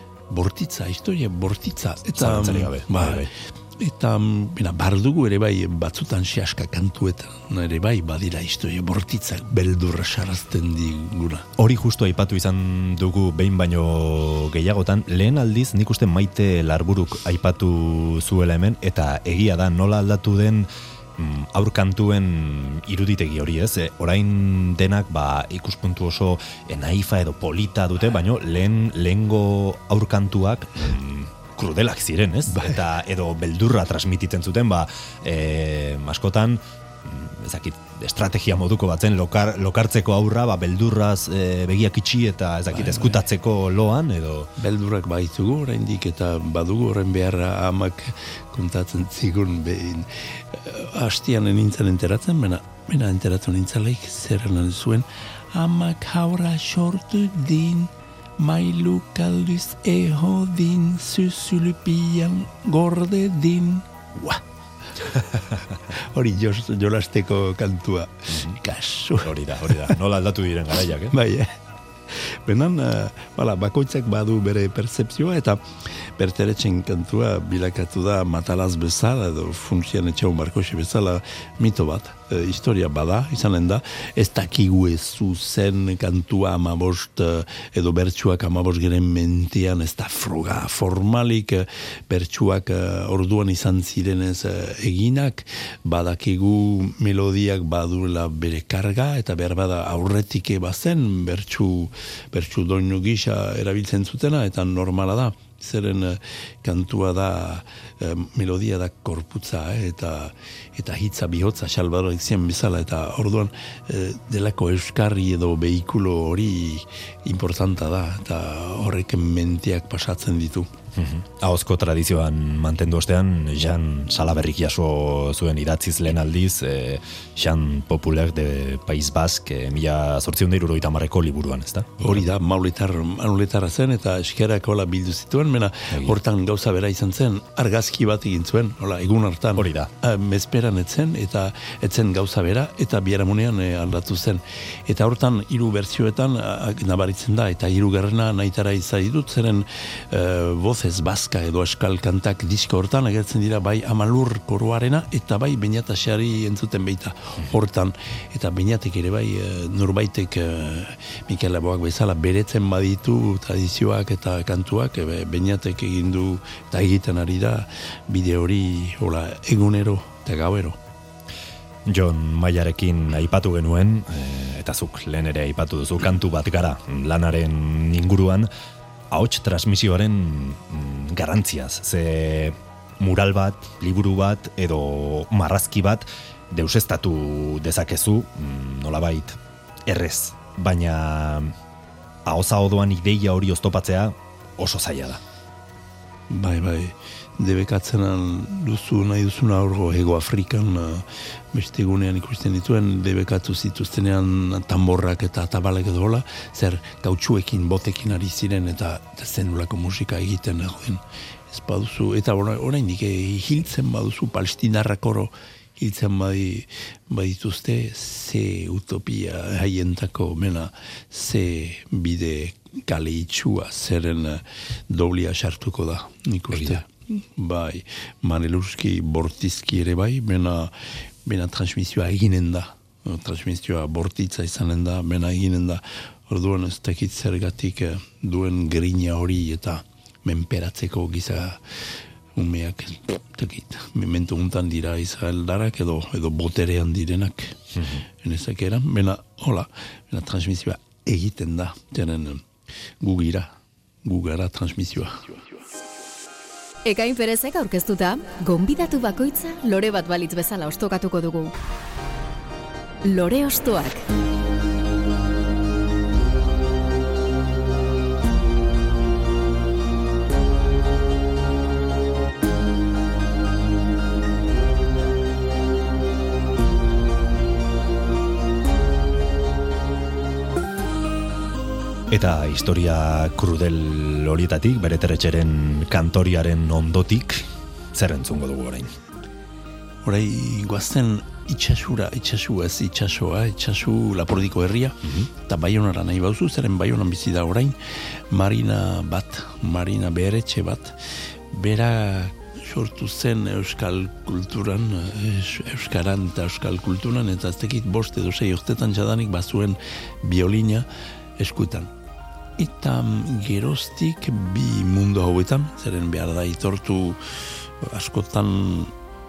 bortitza, historia bortitza. Eta, gabe. Ba, bai, bai. Eta, bina, bardugu ere bai, batzutan siaska kantuetan, ere bai, badira historia bortitza, beldurra sarazten diguna. Hori justu aipatu izan dugu behin baino gehiagotan, lehen aldiz nik uste maite larburuk aipatu zuela hemen, eta egia da nola aldatu den aurkantuen iruditegi hori ez, e, orain denak ba, ikuspuntu oso naifa edo polita dute, baino lehen lehengo aurkantuak mm, krudelak ziren, ez? Eta edo beldurra transmititzen zuten, ba, e, askotan mm, ezakit, estrategia moduko batzen lokar, lokartzeko aurra, ba, beldurraz e, begiak itxi eta ezakit, Bai, bai. eskutatzeko loan, edo... Beldurrak baitugu oraindik eta badugu horren beharra amak kontatzen zigun behin. Eh, Hastian nintzen enteratzen, mena, mena enteratu nintzaleik zerren zuen, amak haura sortu din, mailu kalduz eho din, zuzulupian gorde din, Ua! hori jos, jolasteko kantua. Kasu. Hori da, hori da. Nola aldatu diren garaiak, eh? Bai, eh? Benan, uh, bala, bakoitzak badu bere percepzioa eta berteretzen kantua bilakatu da matalaz bezala edo funksian etxau markoxe bezala mito bat, e, historia bada, izanen da, ez dakigu ez zuzen kantua amabost e, edo bertsuak amabost geren mentian, ez da froga formalik e, bertsuak e, orduan izan zirenez eginak, badakigu melodiak baduela bere karga eta behar bada aurretik bazen bertsu, bertsu doinu gisa erabiltzen zutena eta normala da zeren eh, kantua da eh, melodia da korputza eh, eta eta hitza bihotza Salvador zien bezala eta orduan delako euskarri edo behikulo hori importanta da eta horrek menteak pasatzen ditu. Ahozko tradizioan mantendu ostean, Jean Salaberrik jaso zuen idatziz lehen aldiz, e, Jean Popular de País Bask, e, mila sortzion deiru marreko liburuan, ezta? Hori da, mauletar, mauletarra zen, eta eskerak hola bildu zituen, mena hortan gauza bera izan zen, argazki bat egin zuen, hola, egun hartan. Hori da. A, mezperan etzen, eta etzen gauza bera, eta biaramunean e, aldatu zen. Eta hortan, hiru bertsioetan a, nabaritzen da, eta hiru garrena nahitara izan ditut, zeren e, voces bazka edo eskal kantak disko hortan, agertzen dira bai amalur koroarena, eta bai bainata xari entzuten beita hortan, eta bainatek ere bai e, norbaitek e, Mikel Laboak bezala beretzen baditu tradizioak eta kantuak, e, bainatek egin du eta egiten ari da bide hori hola, egunero eta gauero. John Maiarekin aipatu genuen, e, eta zuk lehen ere aipatu duzu, kantu bat gara lanaren inguruan, ahots transmisioaren mm, garantziaz. Ze mural bat, liburu bat, edo marrazki bat, deusestatu dezakezu, mm, nolabait, errez. Baina ahoza odoan ideia hori oztopatzea oso zaila da. Bai, bai, debekatzen duzu nahi duzuna aurgo Ego Afrikan uh, beste egunean ikusten dituen debekatu zituztenean tamborrak eta tabalek edo hola, zer gautsuekin botekin ari ziren eta, eta zenulako musika egiten egoen. Ez baduzu, eta orain dik hiltzen baduzu palestinarrak oro hiltzen badi, badituzte ze utopia haientako mena ze bide kale itxua zeren uh, doblia sartuko da nik uste. Bai, Maneluski bortizki ere bai, bena, bena transmisioa eginen da. Transmisioa bortitza izanen da, bena eginen da. Orduan ez dakit zergatik eh, duen grina hori eta menperatzeko giza umeak dakit. Memento untan dira Israeldarak edo, edo boterean direnak. Mm -hmm. Enezak eran, bena, hola, bena transmisioa egiten da. Tenen gugira, gugara transmisioa. Ekain perezek aurkeztuta, gonbidatu bakoitza lore bat balitz bezala ostokatuko dugu. Lore ostoak. Eta historia krudel horietatik, bere teretxeren kantoriaren ondotik, zer entzungo dugu orain? Horai, guazten itxasura, itxasu ez itxasoa, itxasu lapordiko herria, eta mm baionara nahi bauzu, zeren baionan bizi da orain, marina bat, marina beretxe bat, bera sortu zen euskal kulturan, euskaran eta euskal kulturan, eta ez tekit bost edo sei urtetan jadanik bazuen biolina eskutan eta geroztik bi mundu hauetan, zeren behar da itortu askotan